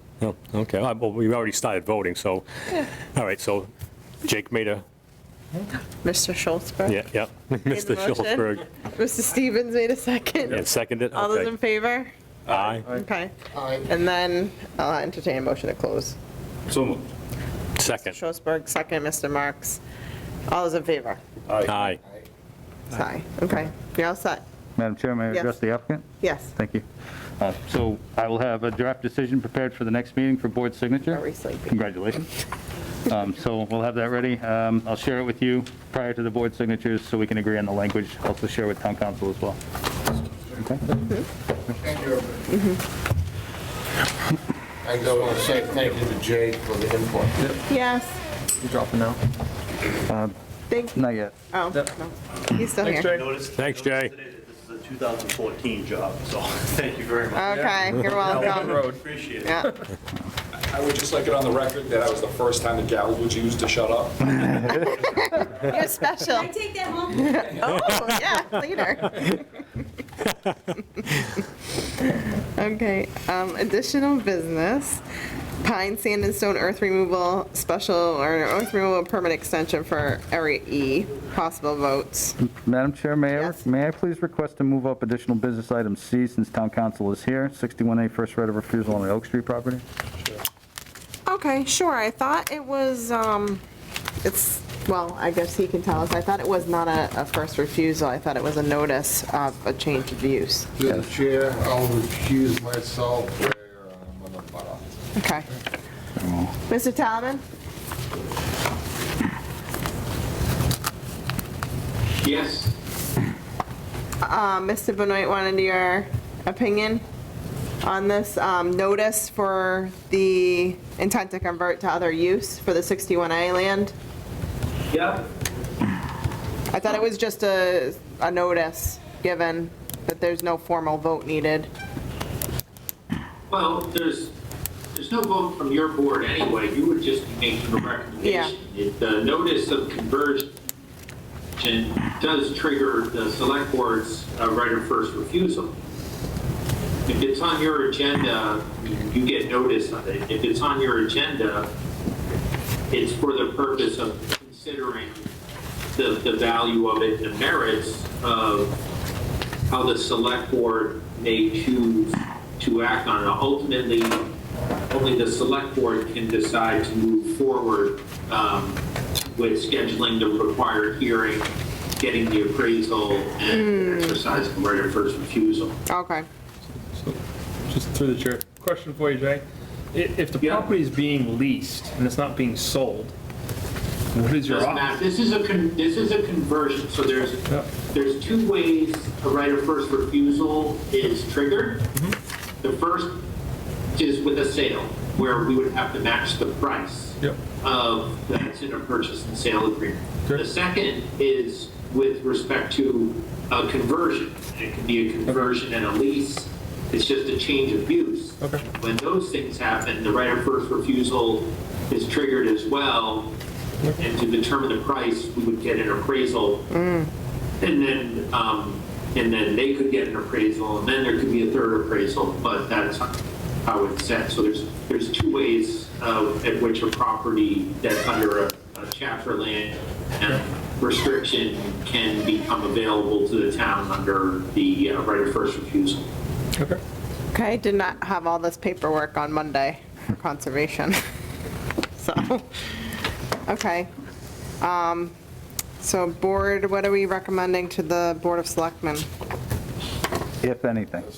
No, okay, All right, well, we've already started voting, so, Yeah. all right, so Jake made a, Mr. Schultzberg. yeah, yeah, made the Mr. motion. Schultzberg, Mr. Stevens made a and second. seconded, All those in okay. favor? Aye, Okay. And then I'll entertain a motion to close. So moved. second, Schultzberg, second, Mr. Marks. All those in favor? Aye. aye. Aye. Okay. You're all set? Madam Chair, may I Yes. address the applicant? Yes. Thank you. Uh, So I will have a draft decision prepared for the next meeting for board signature. Are we sleeping? Congratulations. Um, So we'll have that ready. Um, I'll share it with you prior to the board signatures so we can agree on the language. Also share with town council as well. Okay? Thank you. I just want to say thank you to Jay for the input. Yes. You dropping now? Thank, Not yet. oh, no. He's still here. Noticed- noticed Thanks, Jay. today that This is a 2014 job, so thank you very much. Okay, you're welcome. Appreciate it. Yeah. I would just like it on the record that I was the first time the gavel was used to shut up. You're special. I take that home? Oh, yeah, later. Okay, um, additional business, pine, sand, and stone earth removal special, or earth removal permit extension for area E, possible votes. Madam Chair, may I, Yes. may I please request to move up additional business item C since town council is here? 61A first right of refusal on the Oak Street property? Okay, sure, I thought it was, um, it's, well, I guess he can tell us, I thought it was not a, a first refusal, I thought it was a notice of a change of use. Through the chair, I'll recuse myself where I'm on the bottom. Okay. Mr. Talman? Yes. Um, Mr. Benoit wanted your opinion on this um, notice for the intent to convert to other use for the 61A land. Yeah. I thought it was just a, a notice, given that there's no formal vote needed. Well, there's, there's no vote from your board anyway, you would just be making a recommendation. It- The notice of conversion does trigger the select board's uh, right of first refusal. If it's on your agenda, you get notice of it. If it's on your agenda, it's for the purpose of considering the, the value of it and the merits of how the select board may choose to act on it. Ultimately, only the select board can decide to move forward um, with scheduling the required hearing, getting the appraisal, and exercising the right of first refusal. Okay. So, Just through the chair, question for you, Jay. I- If the Yeah. property is being leased and it's not being sold, what is your Doesn't matter. option? This is a, con- this is a conversion, so there's, Yeah. there's two ways a right of first refusal is triggered. Mm-hmm. The first is with a sale, where we would have to match the price Yep. of, that's in a purchase and sale agreement. Sure. The second is with respect to a conversion. It can be a conversion and a lease, it's just a change of use. Okay. When those things happen, the right of first refusal is triggered as well. And to determine the price, we would get an appraisal. And then, um, and then they could get an appraisal, and then there could be a third appraisal, but that's how it's set. So there's, there's two ways uh, at which a property that's under a a chapter land and restriction can become available to the town under the uh, right of first refusal. Okay. Okay, did not have all this paperwork on Monday for conservation. So, okay. Um, So board, what are we recommending to the Board of Selectmen, If anything.